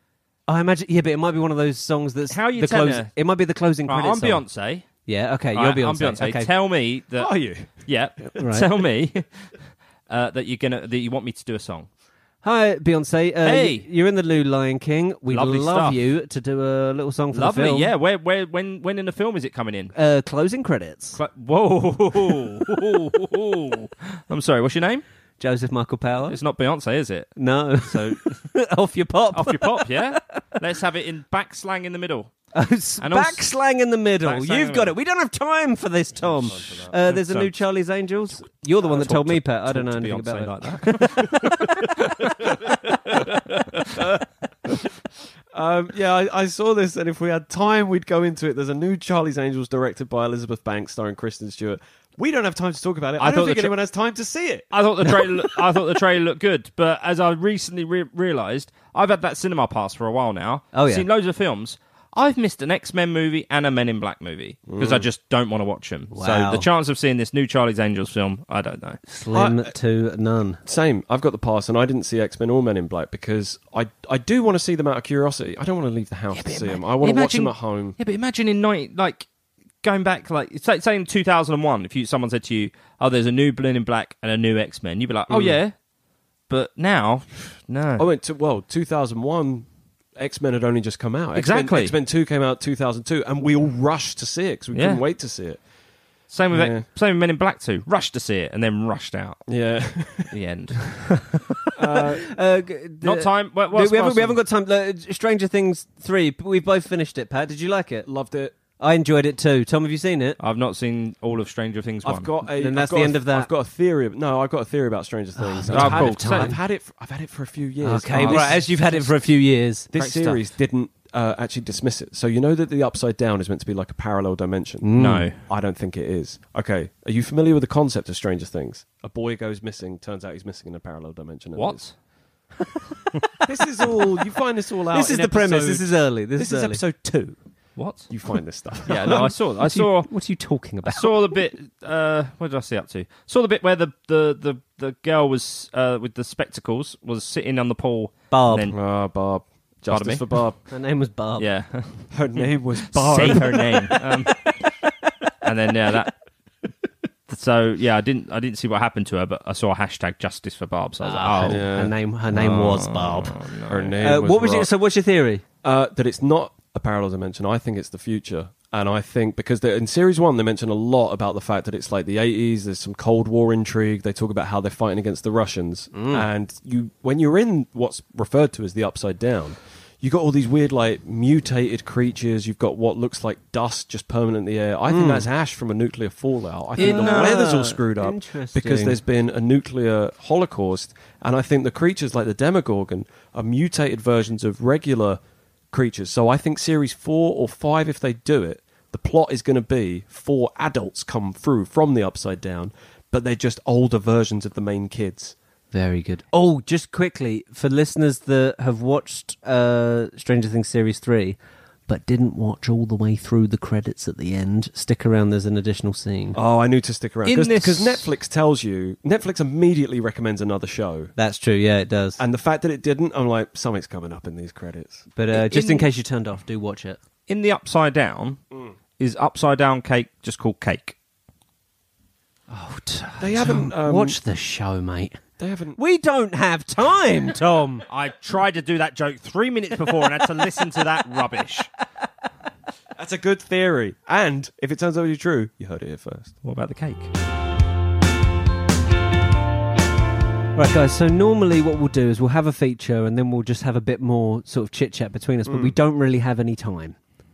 I imagine, yeah, but it might be one of those songs that's How you the telling close, her? It might be the closing Right, I'm credits. song. Beyonce. Yeah, okay, you're Right, Beyonce. I'm Beyonce. Okay. Oh, Tell me that. Are you? Yeah. Right. Tell me uh, that you're gonna that you want me to do a song. Hi, Beyonce. Uh, Hey. y- you're in the Lou Lion King. We'd Lovely love stuff. you to do a little song for Lovely. the film. Yeah. Where where when when in the film is it coming in? Uh, closing credits. Cla- Whoa. I'm sorry. What's your name? Joseph Michael Power. It's not Beyonce, is it? No, So off your pop. off your pop, yeah. Let's have it in back slang in the middle. And also- back slang in the middle. Back You've slang in the got middle. it. We don't have time for this, Tom. Uh, there's a new Charlie's Angels. You're the one that Talk told Uh, to- me, Pat. I don't know talk to anything about Beyonce it. like that. Um, yeah, I, I saw this, and if we had time, we'd go into it. There's a new Charlie's Angels directed by Elizabeth Banks, starring Kristen Stewart. We don't have time to talk about it. I, I don't thought think the tra- anyone has time to see it. I thought the trailer. I thought the trailer looked good, but as I recently re- realised, I've had that cinema pass for a while now. Oh, yeah. seen loads of films. I've missed an X Men movie and a Men in Black movie because I Mm. just don't want to watch them. Wow. So the chance of seeing this new Charlie's Angels film, I don't know. Slim I- to none. Same. I've got the pass, and I didn't see X Men or Men in Black because I I do want to see them out of curiosity. I don't want to leave the house to see them. I want to watch them at home. Yeah, but imagine in night like going back like say, say in two thousand and one, if you someone said to you, "Oh, there's a new Men in Black and a new X Men," you'd be like, Mm. "Oh yeah," but now, no. I went to Oh, well, 2001. X Men had only just come out. Exactly. X Men Two came out 2002, and we all rushed to see it because we Yeah. couldn't wait to see it. same with yeah. same with Men in Black too. Rushed to see it and then rushed out. Yeah. at The end. Uh, g- Not the- time. What, We, what's we haven't, awesome? we haven't got time. Look, Stranger Things 3, but we've both finished it, Pat. Did you like it? Loved it. I enjoyed it too. Tom, have you seen it? I've not seen all of Stranger Things. I've one. got a. Then I've that's got the a- end of that. Ah, I've got a theory. Of, no, I've got a theory about Stranger Things. Oh, I've, had cool. it, for- I've So- had it. For, I've had it for a few years. Okay, This- right. As you've had it for a few years, This Great series stuff. didn't uh, actually dismiss it. So you know that the Upside Down is meant to be like a parallel dimension. Mm. No. I don't think it is. Okay, are you familiar with the concept of Stranger Things? A boy goes missing. Turns out he's missing in a parallel dimension. and What? it's- This is all. You find this all out. This is in the premise. episode- This is early. This, This is early. episode two. What? You find this stuff. Yeah, no, I saw. I What are you- saw. what are you I talking about? saw the bit. Uh, what did I see up to? Saw the bit where the the the, the girl was uh, with the spectacles was sitting on the pool. Barb. and then- Ah, Barb. Pardon me? Justice for Barb. Her name was Barb. yeah. Her name was Say her name. Um, and then yeah, that. So yeah, I didn't I didn't see what happened to her, but I saw a hashtag justice for Barb. So I was like, oh, yeah. her name her name was Barb. Her name. Uh, what Oh, was Rock. your, so? What's your theory? uh, that it's not a parallel dimension. I think it's the future. And I think because they- in series one, they mention a lot about the fact that it's like the 80s, there's some Cold War intrigue. They talk about how they're fighting against the Russians. And you, when you're in what's referred to as the upside down, you got all these weird, like mutated creatures. You've got what looks like dust just permanent in the air. I think that's ash from a nuclear fallout. I think In- the weather's all Ah, screwed up because interesting. there's been a nuclear holocaust, and I think the creatures like the Demogorgon are mutated versions of regular creatures. So I think series four or five, if they do it, the plot is going to be four adults come through from the Upside Down, but they're just older versions of the main kids. Very good. Oh, just quickly for listeners that have watched uh, Stranger Things series three, but didn't watch all the way through the credits at the end. Stick around. There's an additional scene. Oh, I knew to stick around In this- because Netflix tells you Netflix immediately recommends another show. That's true. Yeah, it does. And the fact that it didn't, I'm like, something's coming up in these credits. but uh, just in, in- case you turned off, do watch it. in the upside down Mm. is upside down cake just called cake? Oh, t- They haven't um, watch the show, mate. They haven't. We don't have time, Tom. I tried to do that joke three minutes before and had to listen to that rubbish. That's a good theory. And if it turns out to be true, you heard it here first. What about the cake? Right, guys. So normally, what we'll do is we'll have a feature, and then we'll just have a bit more sort of chit chat between us. But we don't really have any time.